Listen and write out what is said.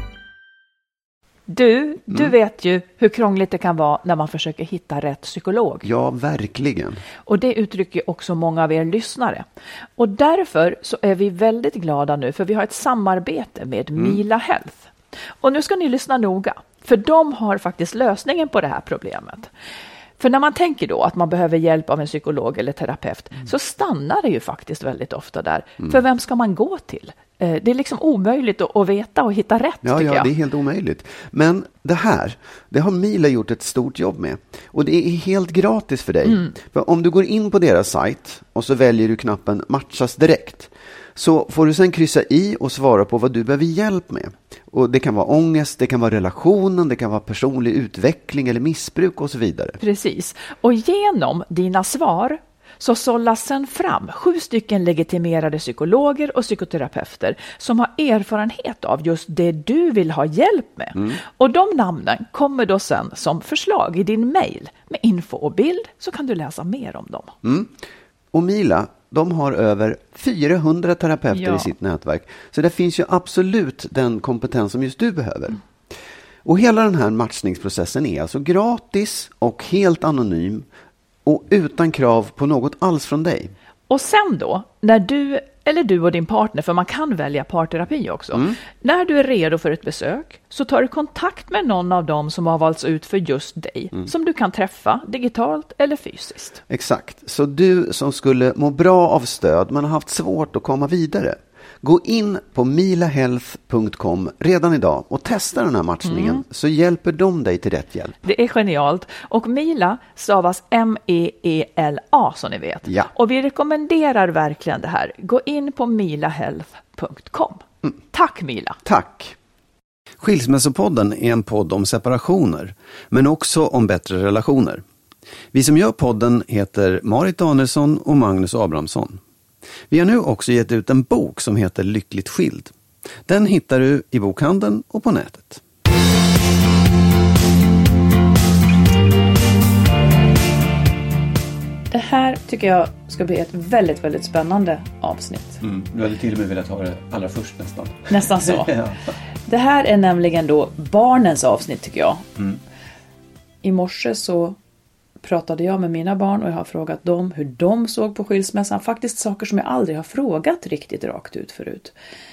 Du, du vet ju hur krångligt det kan vara när man försöker hitta rätt psykolog. Ja, verkligen. Och det uttrycker också många av er lyssnare. Och därför så är vi väldigt glada nu för vi har ett samarbete med Mila Health. Och nu ska ni lyssna noga, för de har faktiskt lösningen på det här problemet. För när man tänker då att man behöver hjälp av en psykolog eller terapeut så stannar det ju faktiskt väldigt ofta där. För vem ska man gå till? Eh, Det är liksom omöjligt att, veta och hitta rätt Ja, ja, jag. det är helt omöjligt. Men det här, det har Mila gjort ett stort jobb med. Och det är helt gratis för dig. Mm. För om du går in på deras sajt och så väljer du knappen matchas direkt. Så får du sen kryssa i och svara på vad du behöver hjälp med. Och det kan vara ångest, det kan vara relationen, det kan vara personlig utveckling eller missbruk och så vidare. Precis. Och genom dina svar så sållas sen fram sju stycken legitimerade psykologer och psykoterapeuter som har erfarenhet av just det du vill ha hjälp med. Och de namnen kommer då sen som förslag i din mail med info och bild så kan du läsa mer om dem. Och Mila, de har över 400 terapeuter Ja. i sitt nätverk. Så det finns ju absolut den kompetens som just du behöver. Och hela den här matchningsprocessen är alltså gratis och helt anonym och utan krav på något alls från dig. Och sen då, när du eller du och din partner, för man kan välja parterapi också, när du är redo för ett besök så tar du kontakt med någon av dem som har valts ut för just dig, som du kan träffa digitalt eller fysiskt. Exakt. Så du som skulle må bra av stöd men har haft svårt att komma vidare. Gå in på milahealth.com redan idag och testa den här matchningen så hjälper de dig till rätt hjälp. Det är genialt. Och Mila stavas M-E-E-L-A som ni vet. Ja. Och vi rekommenderar verkligen det här. Gå in på milahealth.com. Tack Mila! Tack! Skilsmässopodden är en podd om separationer, men också om bättre relationer. Vi som gör podden heter Marit Danielsson och Magnus Abrahamsson. Vi har nu också gett ut en bok som heter Lyckligt skild. Den hittar du i bokhandeln och på nätet. Det här tycker jag ska bli ett väldigt, väldigt spännande avsnitt. Mm, du hade till och med velat ha det allra först nästan. Nästan så. Ja. Det här är nämligen då barnens avsnitt tycker jag. Mm. I morse så pratade jag med mina barn och jag har frågat dem hur de såg på skilsmässan. Faktiskt saker som jag aldrig har frågat riktigt rakt ut förut.